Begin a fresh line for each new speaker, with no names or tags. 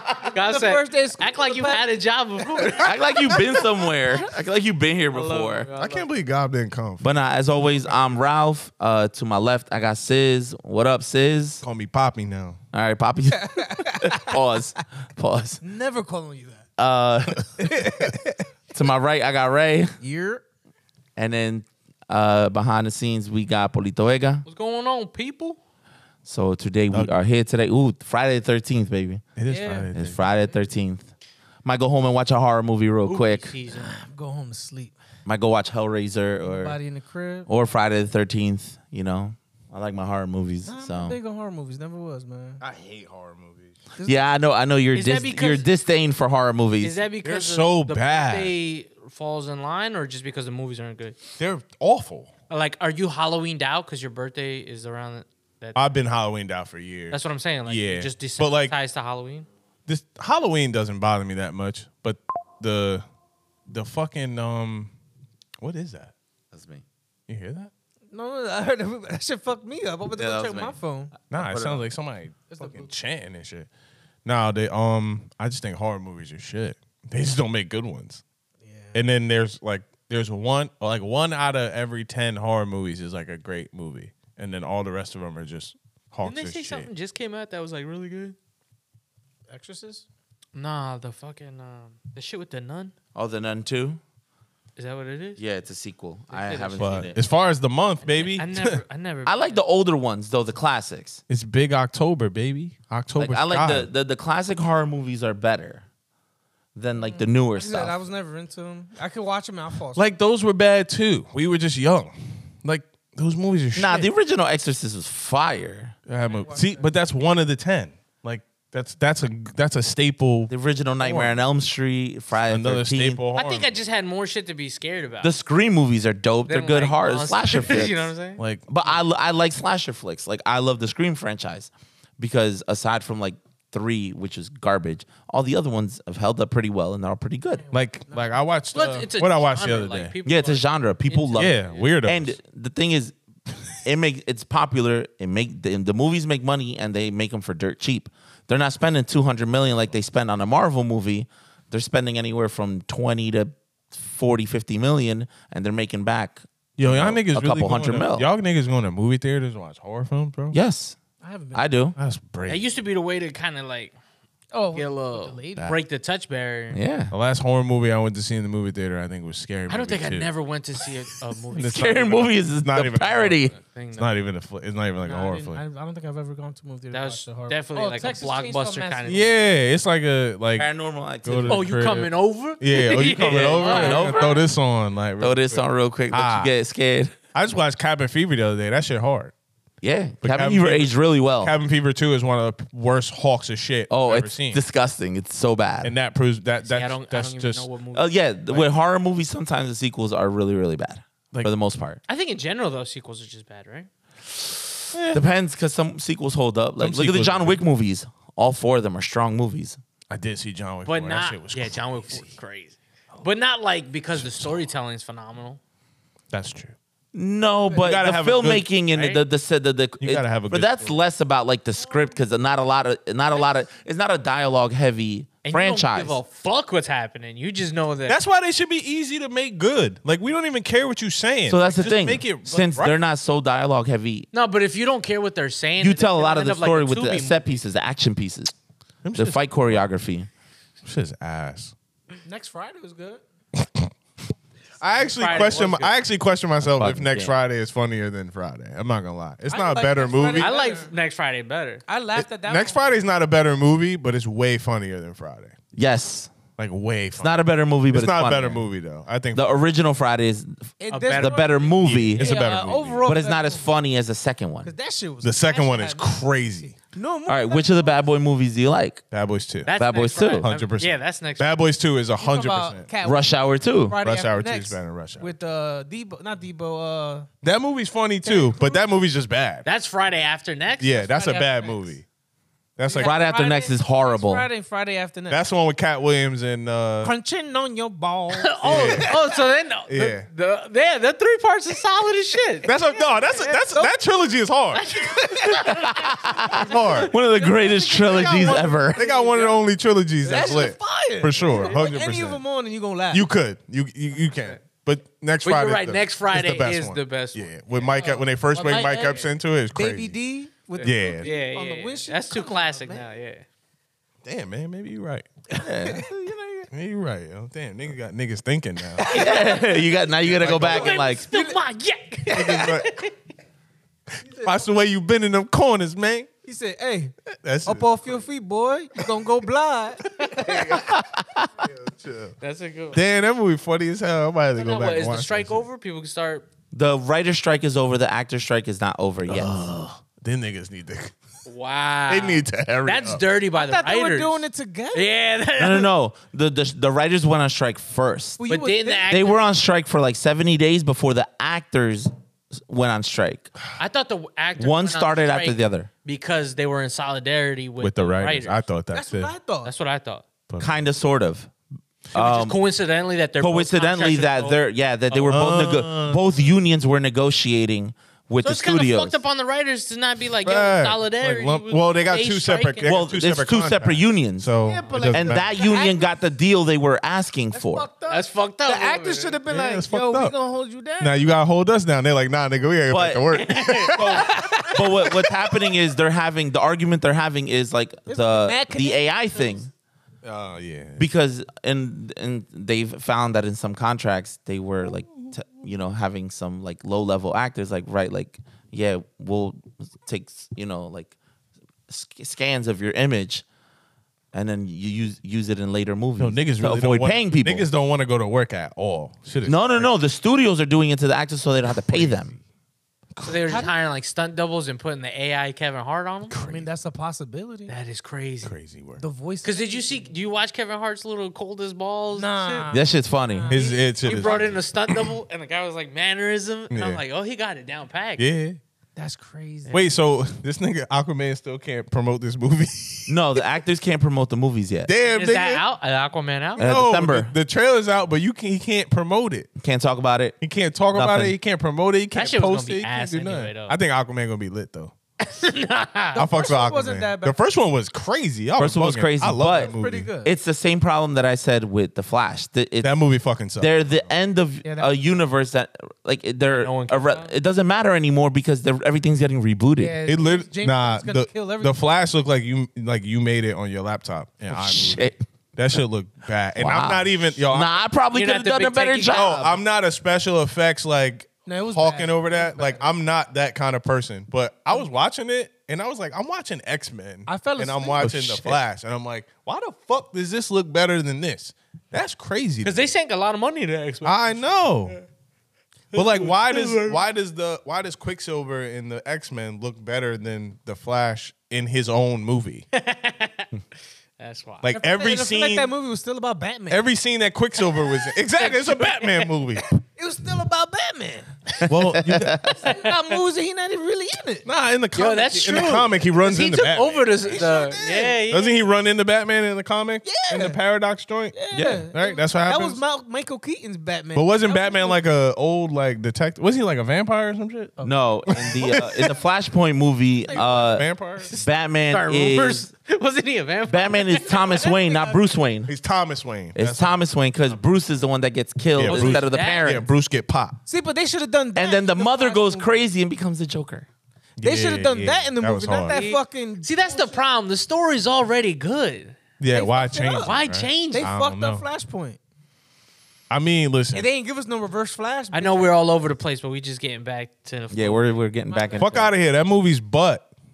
God
The
said,
first day of school,
act like
the
you
back-
had a job before.
Act like you've been somewhere. Act like you've been here before.
I can't believe God didn't come.
But nah, as always, I'm Ralph. Uh, to my left, I got Sis. What up, Sis?
Call me Poppy now.
All right, Poppy. Pause. Pause.
Never calling you that.
To my right, I got Ray.
You're
And then uh, behind the scenes, we got Polito Vega.
What's going on, people?
So today we are here today. Ooh, Friday the 13th, baby.
It is
Yeah.
Friday.
It's Friday the 13th. Might go home and watch a horror movie real quick.
Season.
go home to sleep.
Might go watch Hellraiser or
Body in the crib.
or Friday the 13th. You know, I like my horror movies.
I'm not
So
big on horror movies. Never was, man.
I hate horror movies.
yeah, I know. I know your
Is that
dis-
because-
your disdain for horror movies.
Is that because of
so
the
bad.
birthday falls in line, or just because the movies aren't good?
They're awful.
Like, are you Halloweened out because your birthday is around that?
I've been Halloweened out for years.
That's what I'm saying. Like,
Yeah.
you just
But, like-
desensitized to Halloween.
this Halloween doesn't bother me that much, but the the fucking um, what is that?
That's me.
You hear that?
No, no, I heard that, that shit fucked me up. I'm about to
Yeah, that
go check
was
my
me.
phone.
Nah, it
put it
sounds like somebody fucking chanting and shit. Nah, they um, I just think horror movies are shit. They just don't make good ones. And then there's like there's one like one out of every ten horror movies is like a great movie, and then all the rest of them are just
Didn't
hawks
they
and
say
shit.
something just came out that was like really good?
Exorcist?
Nah, the fucking um, the shit with the nun.
Oh, the Nun Two.
Is that what it is?
Yeah, it's a sequel. I
did it.
haven't
But
seen
as
it.
far as the month, baby,
I never, I never.
I like the older ones though, the classics.
it's big October, baby. October.
Like I like
sky.
the, the the classic horror movies are better than like the newer
Said I
stuff.
was never into him. I could watch him. I fall. asleep.
Like those were bad too. We were just young. Like those movies are shit.
Nah, the original Exorcist was fire.
I have a- see, but that's one of the ten. Like that's that's a that's a staple.
The original Nightmare on Elm Street, Friday the
Another
13th.
staple.
I think
horror
I just had more shit to be scared about.
The Scream movies are dope. They're
than,
good
like,
horror
monsters,
slasher flicks.
you know what I'm saying?
movie. like
But I l- I like slasher flicks. Like I love the Scream franchise because aside from like three, which is garbage, all the other ones have held up pretty well and they're all pretty good.
like like I watched
Well,
uh,
it's- it's a
what I watched the
genre,
other
like,
day.
people
Yeah, it's a
are-
genre. People love it.
yeah, weirdo.
And the thing is, it make it's popular. It make the, the movies make money, and they make them for dirt cheap. They're not spending two hundred million like they spend on a Marvel movie. They're spending anywhere from twenty to 40, 50 million, and they're making back.
yo, y'all
you know,
niggas
a
really
couple
going
hundred
to,
mil.
Y'all niggas going to movie theaters and watch horror films, bro?
Yes,
I haven't been.
I do.
that's
That
brave.
used to be the way to kind of like
oh,
get a
the
little
lady.
break the touch barrier.
Yeah,
the last horror movie I went to see in the movie theater, I think was scary.
I don't
Movie
think I
2.
never went to see a, a movie.
It's
scary
not even-
movies is
it's not
not
even
even
a horror
parody.
thing,
It's
though.
not even a. Fl- it's not even like a
I,
horror
didn't-
flick.
I, I don't think I've ever gone to a movie theater.
That
to
was
watch the horror. Oh,
definitely like a
Chainsaw
blockbuster
Massacre.
kind of-
yeah, it's like a like.
Paranormal
Go to
activity.
the
Oh, you
crib.
coming over?
Yeah, oh, you coming over?
coming
Yeah,
over.
Throw this on, like
Throw this on real quick. Let
Ah.
you get scared.
I just watched Cabin Fever the other day. That shit hard.
Yeah, Cabin
Cabin
Fever
Fever-
aged really well.
Cabin Fever Two is one of the worst hawks of shit
oh,
I've ever
it's
seen.
disgusting. It's so bad.
and that proves that
Yeah,
that
I don't, I
that's
don't even
just
know what movie.
Uh, yeah, th- with horror movies, sometimes the sequels are really, really bad
Like-
for the most part.
I think in general though, sequels are just bad, right?
Depends because some sequels hold up. Like,
Eh. Some
look at the
sequels-
John Wick movies. All four of them are strong movies.
I did see John Wick,
But
four.
not
that shit was
yeah,
crazy.
John Wick was crazy, but not like because the storytelling is phenomenal.
That's true.
No, but
gotta
the
have a good-
filmmaking and the the the, the, the
You gotta have a
but
good
that's
story.
less about like the script because not a lot of not a lot of it's not a dialogue heavy
And
franchise.
You don't give a fuck what's happening. You just know that.
That's why they should be easy to make good. Like we don't even care what you're saying.
so that's the
Just
thing.
Make it like,
Since
right.
they're not so dialogue heavy,
no, but if you don't care what they're saying,
you
then
tell a
it'll
lot of
end
the
up like a
story with the
Tubi
set pieces, the action pieces,
Them
the
shits-
fight choreography.
shit's ass.
movie. Next Friday was good.
I actually
Friday
question.
was
My,
good.
I actually question myself if
Fucking
next
yeah.
Friday is funnier than Friday. I'm not gonna lie. It's
I
not a
like
better
Next Friday.
movie.
I like
Better.
Next Friday better.
I laughed at that.
Next
one.
Friday's not a better movie, but it's way funnier than Friday.
Yes,
Like way. Funnier.
it's not a better movie, but
It's,
it's,
not a
funnier.
better movie though. I think.
The original Friday is
It-
A
this
better-
the
one-
better movie,
It's a better
uh,
movie.
overall
but it's not
better
as funny as the second one.
movie. 'Cause that shit was
the second
that
one
shit
is
had no-
crazy.
No, more
All right, which of the bad boy movies do you like?
Bad Boys Two.
That's
Bad
next
Boys too.
Friday.
100%.
Yeah, that's next.
Bad Boys Two is hundred percent.
Rush Hour too.
Friday
Rush
after
Hour 2 is
next
better than Rush Hour.
With uh, Debo, not Debo. Uh,
That movie's funny too, but that movie's just bad.
That's Friday after next.
yeah, that's a
Friday
bad
After Next.
movie. That's like
Friday After Next is horrible.
Friday and Friday after next.
that's the one with Cat Williams and uh,
crunching on your balls.
Oh, oh, so then the,
Yeah.
the, the yeah, the three parts are solid as shit.
that's a, no, that's a, that's that trilogy is hard. it's hard.
One of the greatest trilogies ever.
They got one of the only trilogies that's,
That's
lit
fire.
for sure, hundred
Any of
percent.
them on and you gonna laugh.
You could, you you, you can, but next
But you're
Friday. is
right,
the-
next
is
Friday
the best
is
one.
the best one.
Yeah, when Mike when they first
Well,
make
Oh. Mike
Mike
Epps.
Epps into it, it's
Baby
crazy.
D with
Yeah.
Yeah, yeah,
On the
yeah.
windshield?
That's too
Come on,
classic
man.
now. Yeah.
Damn, man, maybe you're right. Yeah, you're right. Yo. Damn, nigga got niggas thinking now.
you got now. You gotta go back and like.
Spill my yak.
Niggas like, Watch the way you been in them corners, man.
He said, "Hey,
That's
up off your feet, boy. You gonna go blind."
chill.
That's a good. One.
Damn, that movie funny as hell. I might have to
Now
go
what,
back. and
is
watch
the strike
that shit.
over? People can start.
The writer strike is over. The actor strike is not over yet.
Them niggas need to.
Wow.
They need to hurry
That's
up.
dirty by the
Thought they
writers.
were doing it together.
Yeah. that-
no, no, no. The, the the writers went on strike first.
Well, you
But
would
then the
think-
act-
They were on strike for like seventy days before the actors went on strike.
I thought the actors
One
went on
started after
strike
the other.
because they were in solidarity with,
with the writers. I thought
that's
that's,
what
it.
I thought.
That's what I thought.
Kind of, sort of.
Um,
Just coincidentally that they're both
Coincidentally,
contracts are
that
both-
they're yeah that they were both nego- both unions were negotiating with
So
the
it's kind of
studios.
fucked up on the writers to not be like, yo,
Right.
solidarity.
Like, lump-
we-
well, they got two
striking.
separate- they got
well,
two
it's
separate
two separate
contracts.
unions.
So,
Yeah, but
it
like-
doesn't
and
matter.
that union got the deal they were asking for.
Fucked up.
That's fucked up.
The actors should have been
Yeah,
like,
it's fucked
"Yo, we
up.
gonna hold you down."
Now you gotta hold us down. They're like, nah, nigga, we ain't back
But-
to work.
but what, what's happening is they're having the argument they're having is like the
mad
the
connection
AI thing
Oh yeah.
because and and they've found that in some contracts they were like t- you know having some like low level actors like right like yeah we'll take you know like sc- scans of your image and then you use use it in later movies
No, niggas
to
really
avoid
don't want,
paying people.
Niggas don't want to go to work at all. Shit is
no, no, no. The studios are doing it to the actors so they don't have to pay them.
So they were just hiring like stunt doubles and putting the AI Kevin Hart on them.
I mean, that's a possibility.
That is crazy.
crazy work.
the voice.
Because did you see? Do you watch Kevin Hart's little cold as balls?
Nah.
That shit's funny.
His it shit
Shit? He
is-
brought in a stunt double, and the guy was like mannerism, and I'm
Yeah.
like, oh, he got it down packed.
Yeah.
That's crazy.
Wait, so this nigga Aquaman still can't promote this movie?
No, the actors can't promote the movies yet.
Damn,
Is
nigga.
that out? Is Aquaman out?
Uh,
No,
December.
The, the trailer's out, but you can, he can't promote it.
Can't talk about it.
He can't talk about it.
Nothing.
He can't promote it. He can't
shit was
post
gonna
it.
be
He can't
ass
do nothing.
anyway, though.
I think Aquaman gonna be lit though. I fucks with
one
Aquaman.
wasn't that bad.
The first one was crazy. I
First one was
bugging.
crazy,
I love that
but-
movie.
Pretty good.
It's the same problem that I said with the Flash. The- it-
That movie fucking sucks.
they're the end of
Yeah, that-
a universe that like it- they're
No one
a
cares
re-
about
it doesn't matter anymore because they're, everything's getting rebooted.
Yeah,
It lit-
James
nah,
Gunn's gonna
the,
kill everything.
the Flash looked like you like you made it on your laptop. And I
Oh, Shit.
That shit looked bad. And
Wow.
I'm not even yo. I'm-
Nah, I probably
You're
could have
not the
done a
big
better
techie
job.
Oh, I'm not a special effects like
Um, No, it was
hawking
bad.
over that. Like I'm not that kind of person. But I was watching it and I was like, I'm watching X Men.
I fell
and I'm
asleep.
watching
Oh,
The
shit.
Flash, and I'm like, why the fuck does this look better than this? That's crazy.
Because they sank a lot of money to X Men.
I know. But like, why does why does the why does Quicksilver in the X Men look better than the Flash in his own movie?
That's why.
Like
I
every
feel like
scene,
that movie was still about Batman.
every scene that Quicksilver was in. exactly. It's a Batman movie.
it was still about Batman.
Well, you got-
Not moves that he not even really in it.
nah, in the comic,
that's
in the
true.
comic, he runs
He
into
took
Batman.
over the, the yeah, yeah.
Doesn't he run into Batman in the comic?
Yeah.
In the Paradox joint?
Yeah.
Right? That's what
That
happens.
was Mal- Michael Keaton's Batman.
but wasn't
That was
Batman
the-
like a old like detective? Was he like a vampire or some shit?
Oh.
No, in the uh, in the Flashpoint movie, uh,
Vampire?
Batman
Sorry,
is
rumors. wasn't he a vampire?
Batman is Thomas Wayne, not Bruce Wayne.
He's Thomas Wayne.
It's
That's-
Thomas Wayne because Bruce is the one that gets killed
Yeah, Bruce-
instead of the
That-
Yeah,
parent.
Bruce get popped.
See, but they should have done that.
and then the
in
mother
Flash
goes
movie.
crazy and becomes a Joker.
They
Yeah,
should have done
yeah,
that in the
that was
movie, not
hard.
that fucking.
See,
See,
that's
that's
the
problem. The story's already good.
Yeah, why
fucked it
change?
up.
it,
Why
right?
change? They
I
fucked
don't
up
know.
Flashpoint,
I mean, listen.
and they ain't give us no reverse Flash.
I
bitch. know. I,
know-
know.
know
we're all over the place, but we just getting back to the.
Yeah, we're, we're getting back in.
Fuck out of here. That movie's butt.